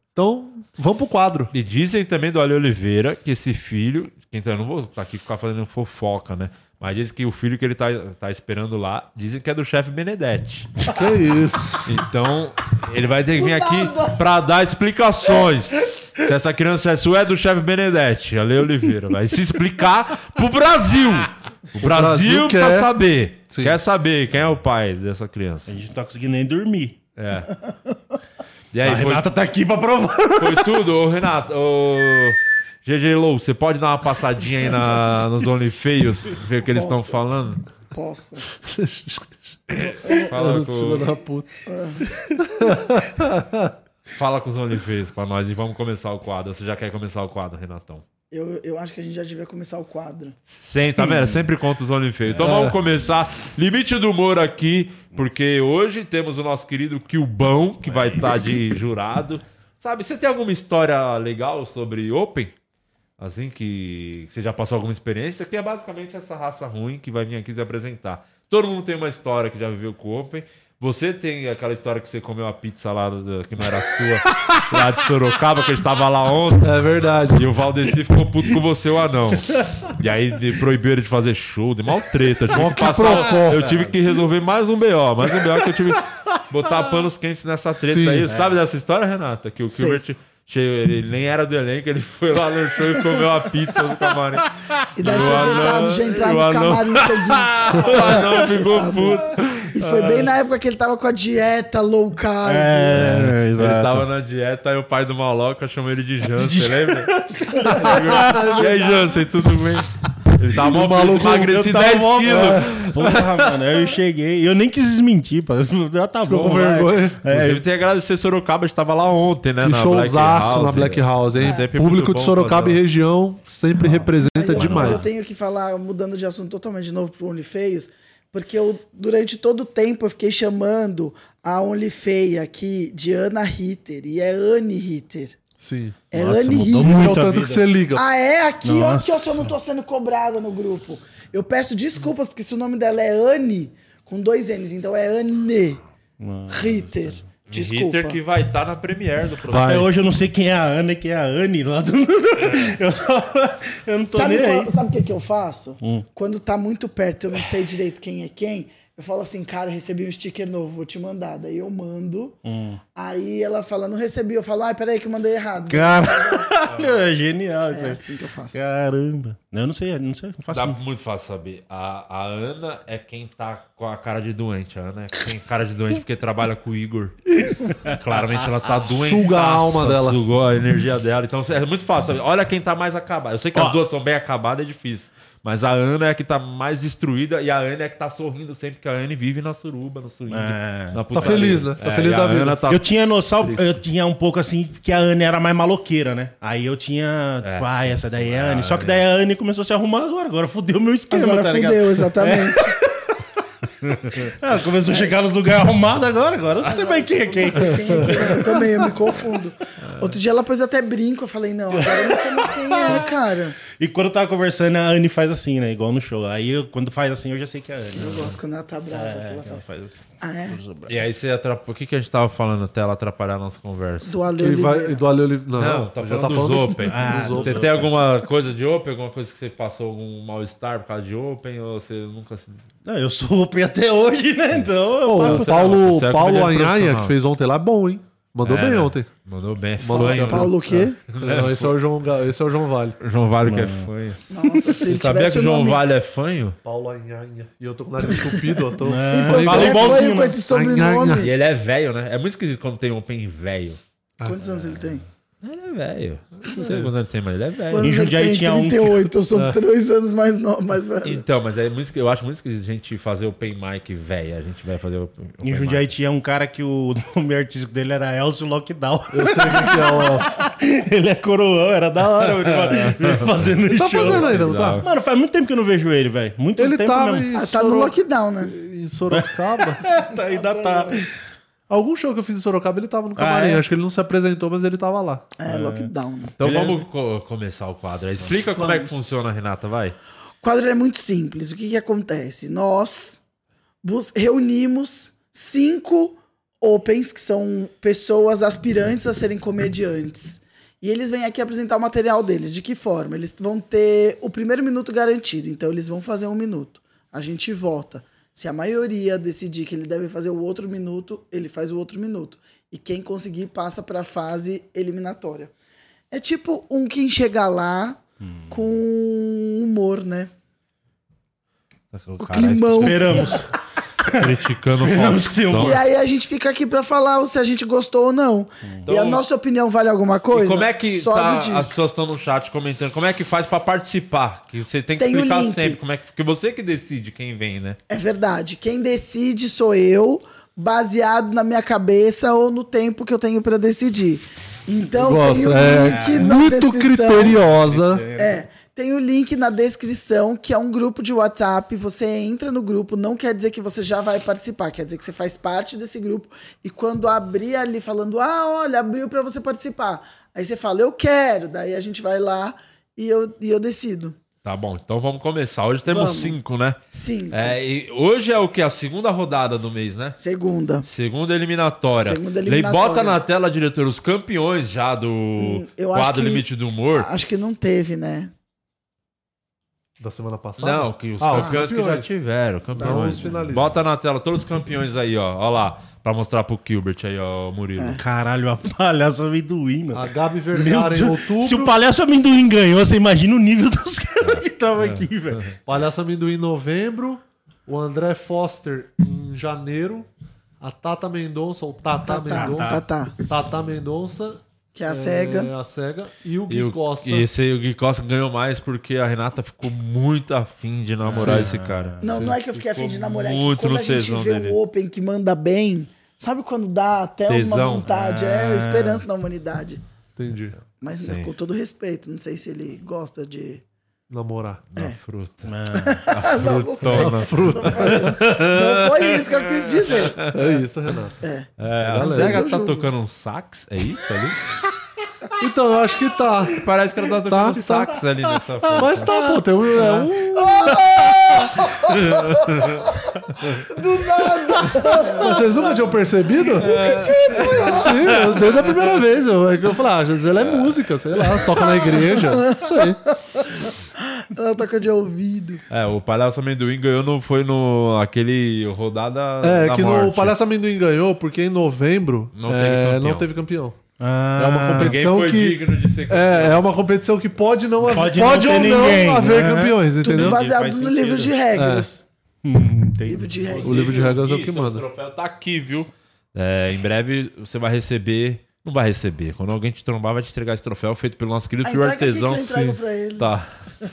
Então, vamos pro quadro. E dizem também do Ale Oliveira que esse filho. Então, eu não vou tá aqui ficar fazendo fofoca, né? Mas dizem que o filho que ele tá, tá esperando lá, dizem que é do chefe Benedetti. Que isso. Então, ele vai ter que vir aqui pra dar explicações. Se essa criança é sua, é do chefe Benedetti, Ale Oliveira. Vai se explicar pro Brasil. O, O Brasil, Brasil precisa quer- saber. Quer saber quem é o pai dessa criança. A gente não tá conseguindo nem dormir. É. E aí, a foi- Renata tá aqui pra provar. foi tudo, ô Renato. Ô... GG Low, você pode dar uma passadinha aí na, nos OnlyFeios, ver o que eles estão falando? Posso. Fala com- Filho da puta. Fala com os OnlyFeios pra nós e vamos começar o quadro. Você já quer começar o quadro, Renatão? Eu, eu acho que a gente já devia começar o quadro. Sim, tá vendo? Sempre conta os OnlyFeios. Então É. vamos começar. Limite do humor aqui, porque hoje temos o nosso querido Kilbão, que É. vai estar de jurado. Sabe, você tem alguma história legal sobre Open? Assim que você já passou alguma experiência, que é basicamente essa raça ruim que vai vir aqui se apresentar. Todo mundo tem uma história que já viveu com o Open, Você tem aquela história que você comeu a pizza lá do- que não era sua, lá de Sorocaba, que a gente tava lá ontem. É verdade. E o Valdeci ficou puto com você, o anão. E aí de, proibiram de fazer show, de mal treta. Eu tive, Mó que que passar, procó. eu tive que resolver mais um BO, mais um BO que eu tive que botar panos quentes nessa treta Sim. aí. É. Sabe dessa história, Renata? Que o Sim. Gilbert chegou, ele nem era do elenco, ele foi lá no show e comeu a pizza do camarim. E daí o foi anão- vetado de entrar o nos anão- camarins seguintes. O anão ficou Sabe? puto. Ah. E foi bem na época que ele tava com a dieta low carb. É, Ele exato. tava na dieta, aí o pai do maloca chamou ele de Jansen, lembra? e aí, Jansen, tudo bem? Ele tava mó O maluco, emagreci eu tava 10 mó- é, quilos. Porra, mano, aí eu cheguei. Eu nem quis desmentir, pá. Já tá Ficou bom. com vai. vergonha. É, Inclusive, tem que agradecer Sorocaba, a gente tava lá ontem, né? Que showzaço na né? Black House, hein? Sempre Público muito de bom Ah. Sorocaba fazer e região sempre representa Eu demais. tenho que falar, mudando de assunto totalmente de novo pro OnlyFeios, porque eu, durante todo o tempo, eu fiquei chamando a OnlyFei aqui de Ana Ritter, e é Anne Ritter. Sim. É Anne Ritter. Isso é o tanto que você liga. Ah, é? Aqui, ó, Nossa. que eu só não tô sendo cobrada no grupo. Eu peço desculpas, porque se o nome dela é Anne, com dois N's, então é Anne Ritter. Desculpa. Ritter que vai estar na Premiere do programa. Até hoje eu não sei quem é a Ana e quem é a Anne lá do. Eu, tava- eu não tô Sabe, nem qual- aí. sabe o que, que eu faço? Hum. Quando tá muito perto eu não sei direito quem é quem, eu falo assim, cara, eu recebi um sticker novo, vou te mandar. Daí eu mando. Hum. Aí ela fala, não recebi. Eu falo, ai, peraí que eu mandei errado. Caralho, é genial isso É aí. assim que eu faço. Caramba. Eu não sei, eu não sei, eu não faço. Dá muito fácil saber. A, a Ana é quem tá com a cara de doente. A Ana é quem tem cara de doente porque trabalha com o Igor. Claramente ela tá doente. Suga a alma dela. Sugou a energia dela. Então é muito fácil. saber. Olha quem tá mais acabada. Eu sei que as duas são bem acabadas, é difícil. Mas a Ana é a que tá mais destruída e a Ana é a que tá sorrindo sempre, que a Ana vive na suruba, no swing. É. na Tá putaria. feliz, né? Tá É, feliz e da a vida. Ana tá- Eu tinha noção, Triste. eu tinha um pouco assim, que a Anne era mais maloqueira, né? Aí eu tinha, tipo, ah, essa daí é a Anne. Só que daí a Anne começou a se arrumar agora, agora fudeu meu esquema, Agora tá ligado? fudeu, exatamente. É. Ela começou a chegar nos lugares arrumados agora, agora eu não sei mais quem é quem. Eu também, eu me confundo. Outro dia ela pôs até brinco, eu falei, não, agora eu não sei mais quem é, cara. E quando eu tava conversando, a Anne faz assim, né? Igual no show. Aí eu- quando faz assim, eu já sei que é a Anne. Eu gosto quando ela tá brava, É, que ela ela faz. faz assim. Ah, é? E aí você atrapalha. O que, que a gente tava falando até ela atrapalhar a nossa conversa? Do Ale Que ele vai- Oliveira. do Ale Oli- Não, não, tá já falando tá dos falando- Open. Ah, Dos Você dos Open. tem alguma coisa de Open? Alguma coisa que você passou algum mal-estar por causa de Open? Ou você nunca se. Não, eu sou open até hoje, né? Então eu Pô, passo. o Paulo, É. Você é Paulo comediante Anhaia, profissional. que fez ontem lá, é bom, hein? Mandou É, bem né? ontem. Mandou bem, é Mandou fanho, bem. né? Paulo o quê? Não, esse é o João, Ga- esse é o João Vale. João Vale que é fanho. Nossa, se Você ele sabia tivesse que o o João nome- Vale é fanho? Paulo Anhaia. E eu tô com o nariz entupido, eu tô... um Então, você é fanho com esse sobrenome? E ele é velho, né? É muito esquisito quando tem Open velho. Quantos anos ele tem? Ah. Ele é velho. Não sei quantos anos tem, mas ele é velho. Quantos anos ele tem? 38, eu sou três anos mais, no... mais velho. Então, mas é muito, esqui- eu acho muito esquisito a gente fazer open mic velho. A gente vai fazer open, Em open Jundiaí tinha um cara que o nome artístico dele era Elcio Lockdown. Eu sei quem que é o Elcio. ele é coroão, era da hora. Ele, É. ele fazendo Ele tá show. fazendo ainda, não tá? Mano, faz muito tempo que eu não vejo ele, velho. Muito Ele tempo tava mesmo. em Ah, tá no lockdown, né? Em Sorocaba. tá, ainda tá. Algum show que eu fiz em Sorocaba, ele tava no Ah, camarim. é? Acho que ele não se apresentou, mas ele tava lá. É, lockdown. né? Então Ele é- vamos co- começar o quadro. aí. Explica como é que funciona, Renata, vai. O quadro é muito simples. O que, que acontece? Nós bus- reunimos cinco opens, que são pessoas aspirantes a serem comediantes. E eles vêm aqui apresentar o material deles. De que forma? Eles vão ter o primeiro minuto garantido. Então, eles vão fazer um minuto. A gente vota. Se a maioria decidir que ele deve fazer o outro minuto, ele faz o outro minuto. E quem conseguir passa para a fase eliminatória. É tipo um quem chega lá com humor, né? O climão. Esperamos. Criticando o Esperamos que tenha um Faustão. E aí a gente fica aqui pra falar se a gente gostou ou não. e a nossa opinião vale alguma coisa? Hum. Então- E como é que Sobe tá- o disco. as pessoas estão no chat comentando? Como é que faz pra participar? Que você tem que Tem o explicar link. sempre como é que porque você que decide quem vem, né? É verdade. Quem decide sou eu, baseado na minha cabeça ou no tempo que eu tenho pra decidir. Então tem Gosto. o É, link na muito descrição. criteriosa. É. Tem o link na descrição, que é um grupo de WhatsApp. Você entra no grupo, não quer dizer que você já vai participar, quer dizer que você faz parte desse grupo. E quando abrir ali falando, ah, olha, abriu pra você participar. Aí você fala, eu quero. Daí a gente vai lá e eu, e eu decido. Tá bom, então vamos começar. Hoje temos Vamos. cinco, né? Cinco. É, e hoje é o que? A segunda rodada do mês, né? Segunda. Segunda eliminatória. Segunda Lei, eliminatória. Hum, bota na tela, diretor, os campeões já do eu acho quadro que- Limite do Humor. Acho que não teve, né? Da semana passada? Não, que os Ah, campeões, que já tiveram. Então, Campeões. os finalistas. Bota na tela todos os campeões aí, ó. Ó lá. Pra mostrar pro Gilbert aí, ó, o Murilo. É. Caralho, a palhaço amendoim, mano. A Gabi Meu Vergara em Deus, outubro. Se o palhaço amendoim ganhou, você imagina o nível dos caras que tava É. aqui, velho. Palhaço Amendoim em novembro, o André Foster em janeiro, a Tata Mendonça, ou Tata Mendonça. Tata. Tata Mendonça. Que é a cega. A cega. E o Gui E o, Costa. e esse aí, o Gui Costa ganhou mais porque a Renata ficou muito afim de Sim. namorar esse cara. Não, não é que eu fiquei afim Ficou de namorar. é que Muito quando no a gente tesão vê dele. um Open que manda bem, sabe quando dá até Tesão? uma vontade? Ah. É, esperança na humanidade. Entendi. Mas né, Sim. com todo respeito, não sei se ele gosta de. Namorar. Na fruta. Ah, não, É. não sei. frutona. Não foi- não foi isso que eu quis dizer. É isso, Renato. É. É, a Beleza. Cega tá Eu julgo. tocando um sax, é isso ali? Então, eu acho que tá. Parece que ela tá tocando sax ali nessa foto. Mas tá, pô, tem um. É um... Do nada! Mas um- vocês nunca tinham percebido? Nunca É. tinha. Sim, eu- desde a primeira vez. Eu, eu falei, ah, às vezes ela é música, sei lá, toca na igreja. Isso aí. Ela toca de ouvido. É, o Palhaço Amendoim ganhou, não foi no aquele rodada É, da que morte. no, o Palhaço Amendoim ganhou porque em novembro Não não, teve teve, campeão. campeão. não teve campeão. Ah, é uma competição ninguém foi que. digno de ser campeão. É, é uma competição que pode não pode, Pode não ter ou não ninguém, haver né? campeões, Tudo entendeu? baseado Faz no sentido. Hum. livro de regras. É. livro de regras. O livro de regras é o que Isso, manda. troféu tá aqui, viu? É, em breve você vai receber. Não vai receber. Quando alguém te trombar, vai te entregar esse troféu feito pelo nosso querido Ah, Fio entrega aqui Artesão. que eu entrego pra ele. Tá.